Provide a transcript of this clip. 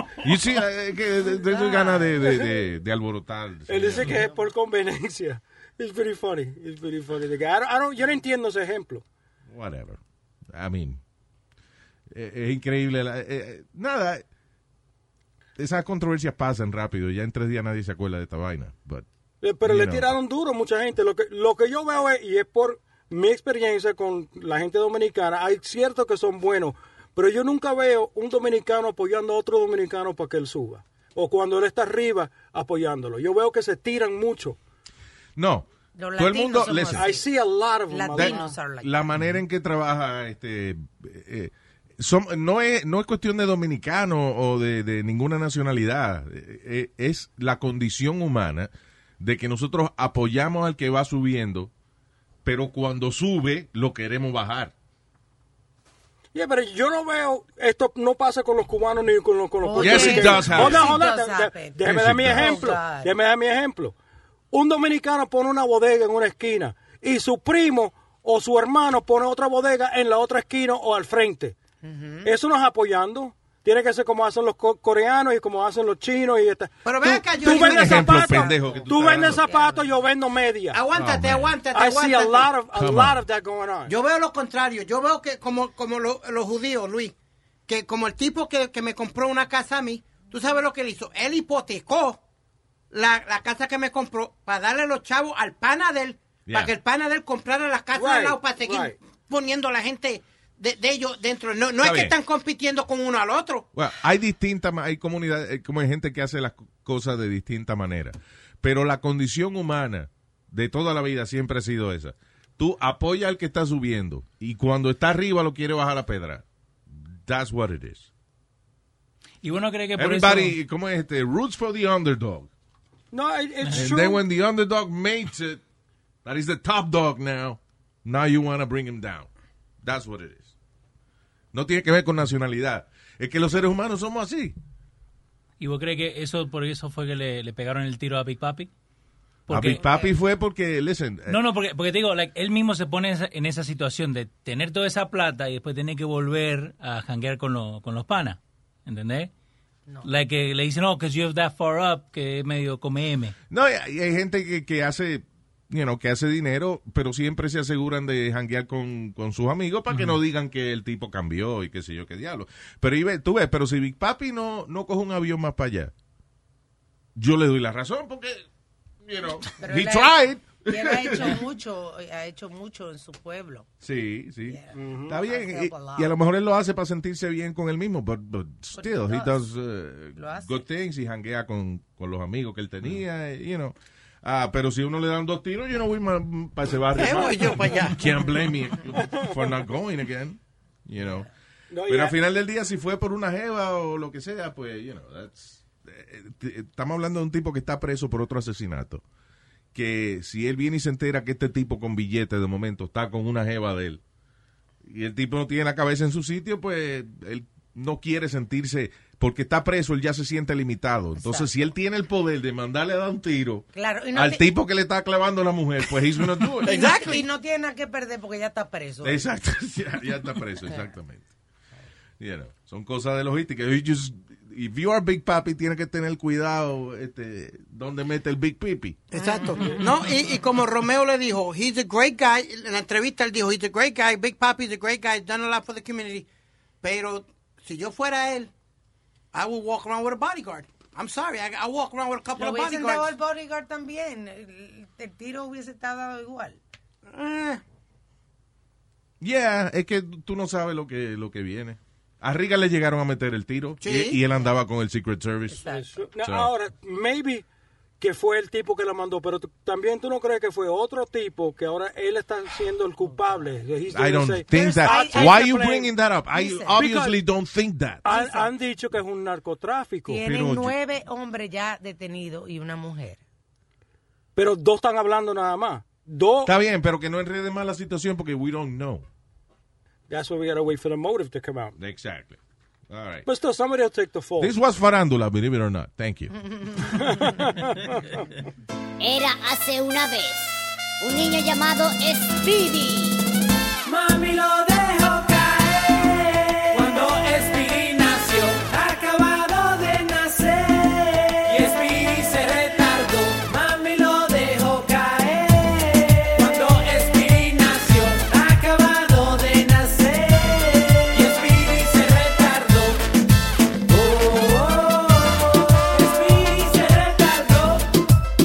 Y sí, eh, que tengo ganas de, de, de, de alborotar. Él dice que es por conveniencia. It's pretty funny. It's pretty funny. The guy- I don't- I don't- yo no entiendo ese ejemplo. Whatever. I mean, eh, es increíble. la- eh, eh, nada, esas controversias pasan rápido. Ya en tres días nadie se acuerda de esta vaina. But, Eh, Pero you le know. tiraron duro mucha gente. Lo que, lo que yo veo es, y es por mi experiencia con la gente dominicana, hay ciertos que son buenos, pero yo nunca veo un dominicano apoyando a otro dominicano para que él suba. O cuando él está arriba apoyándolo. Yo veo que se tiran mucho. No. Los Todo el mundo, latinos somos listen. así. I see a lot of them, Latinos The- are like la manera en que trabaja este eh, eh, som- no es no es cuestión de dominicano o de, de ninguna nacionalidad Eh, eh, es la condición humana de que nosotros apoyamos al que va subiendo pero cuando sube lo queremos bajar Yeah, pero yo no veo, esto no pasa con los cubanos ni con los, con los Oh, yes, it puertorriqueños. does happen. Hold on, hold on, Yes, it does da- da- happen. déjame Yes, dar it mi does. ejemplo, Oh, God. déjame dar mi ejemplo. Un dominicano pone una bodega en una esquina y su primo o su hermano pone otra bodega en la otra esquina o al frente. Eso no es apoyando. Tiene que ser como hacen los co- coreanos y como hacen los chinos y esta. Pero ve tú, acá, yo- tú vendes Ejemplo zapatos, pendejo que tú tú estás vendes dando. zapatos, yo vendo media. Aguántate, Oh, man. aguántate, I see a aguántate. lot of a Come lot on. of that going on. Yo veo lo contrario. Yo veo que como, como lo- los judíos, Luis, que como el tipo que, que me compró una casa a mí, tú sabes lo que él hizo. Él hipotecó la, la casa que me compró para darle los chavos al pana de él, Yeah. para que el pana de él comprara las casas al Right, lado para seguir right. poniendo a la gente de, de ellos dentro. No, no Está es que bien. están compitiendo con uno al otro. Bueno, hay distintas, ma- hay comunidades, eh, como hay gente que hace las co- cosas de distinta manera. Pero la condición humana de toda la vida siempre ha sido esa. Tú apoyas al que está subiendo y cuando está arriba lo quiere bajar a pedra. That's what it is. Y uno cree que por Everybody, ¿cómo es este? Roots for the underdog. No, it- it's And true. then when the underdog makes it, that is the top dog now, now you want to bring him down. That's what it is. No tiene que ver con nacionalidad. Es que los seres humanos somos así. eso... ¿Y vos crees que eso por eso fue que le, le pegaron el tiro a Big Papi? A Big Papi fue porque, listen, eh, No, no, porque, porque te digo, like, él mismo se pone en esa- en esa situación de tener toda esa plata y después tener que volver a janguear con, lo- con los panas. ¿Entendés? La que le dice, no, because you're that far up, que es medio come M. No, y hay, hay gente que, que hace, you know, que hace dinero, pero siempre se aseguran de janguear con, con sus amigos para que no digan que el tipo cambió y qué sé yo, qué diablo. Pero y ve- tú ves, pero si Big Papi no, no coge un avión más para allá, yo le doy la razón porque, you know, Pero he él ha- tried. y él ha hecho mucho, ha hecho mucho en su pueblo. Sí, sí. Ujú. Está I bien. help Y, a lot. y a lo mejor él lo hace para sentirse bien con él mismo, but, but still, he he does. does uh, Lo hace. good things y janguea con, con los amigos que él Mm. tenía, eh, you know. Ah, pero si uno le dan dos tiros, yo no voy más para mm, ese barrio. Eh, voy yo pa' allá. Can't blame me for not going again, you know. No, pero ya- al final del día, si fue por una jeva o lo que sea, pues, you know, that's- eh, eh, estamos hablando de un tipo que está preso por otro asesinato. Que si él viene y se entera que este tipo con billete de momento está con una jeva de él, y el tipo no tiene la cabeza en su sitio, pues él no quiere sentirse, porque está preso, él ya se siente limitado. Entonces, si él tiene el poder de mandarle a dar un tiro Claro, y no al te- tipo que le está clavando a la mujer, pues he's gonna do it. Y no- Y no tiene nada que perder porque ya está preso. Exacto, ya, ya está preso, exactamente. You know, son cosas de logística. You just- if you are Big Papi, tiene que tener cuidado este, donde mete el Big Pipi. Exacto. No, y, y como Romeo le dijo, he's a great guy. En la entrevista él dijo, he's a great guy. Big Papi's a great guy. Done a lot for the community. Pero si yo fuera él, I would walk around with a bodyguard. I'm sorry, I, I walk around with a couple Lo of hubiesen dado al bodyguard bodyguards. también. El, el tiro hubiese estado dado igual. Yeah, es que tú no sabes lo que, lo que viene. A Riga le llegaron a meter el tiro Sí. y, y él andaba con el Secret Service. Eso. No, So, Ahora, maybe que fue el tipo que la mandó, pero tú- también tú no crees que fue otro tipo que ahora él está siendo el culpable. He's I doing don't the- think that. I- I Why you blame- bringing that up? I Listen. obviously Because don't think that. han, han dicho que es un narcotráfico. Tienen nueve hombres ya detenidos y una mujer. Pero dos están hablando nada más. Dos. Está bien, pero que no enrede más la situación porque we don't know. That's why we gotta wait for the motive to come out. Exactly. All right. But still, somebody will take the fall. This was farándula, believe it or not. Thank you. Era hace una vez un niño llamado Speedy. Mami lo dejó caer cuando Speedy nació, acabado de nacer. Y Speedy se retardó, mami lo dejó caer cuando Speedy nació, acabado de nacer. Y Speedy se retardó, oh, oh, oh. Speedy se retardó,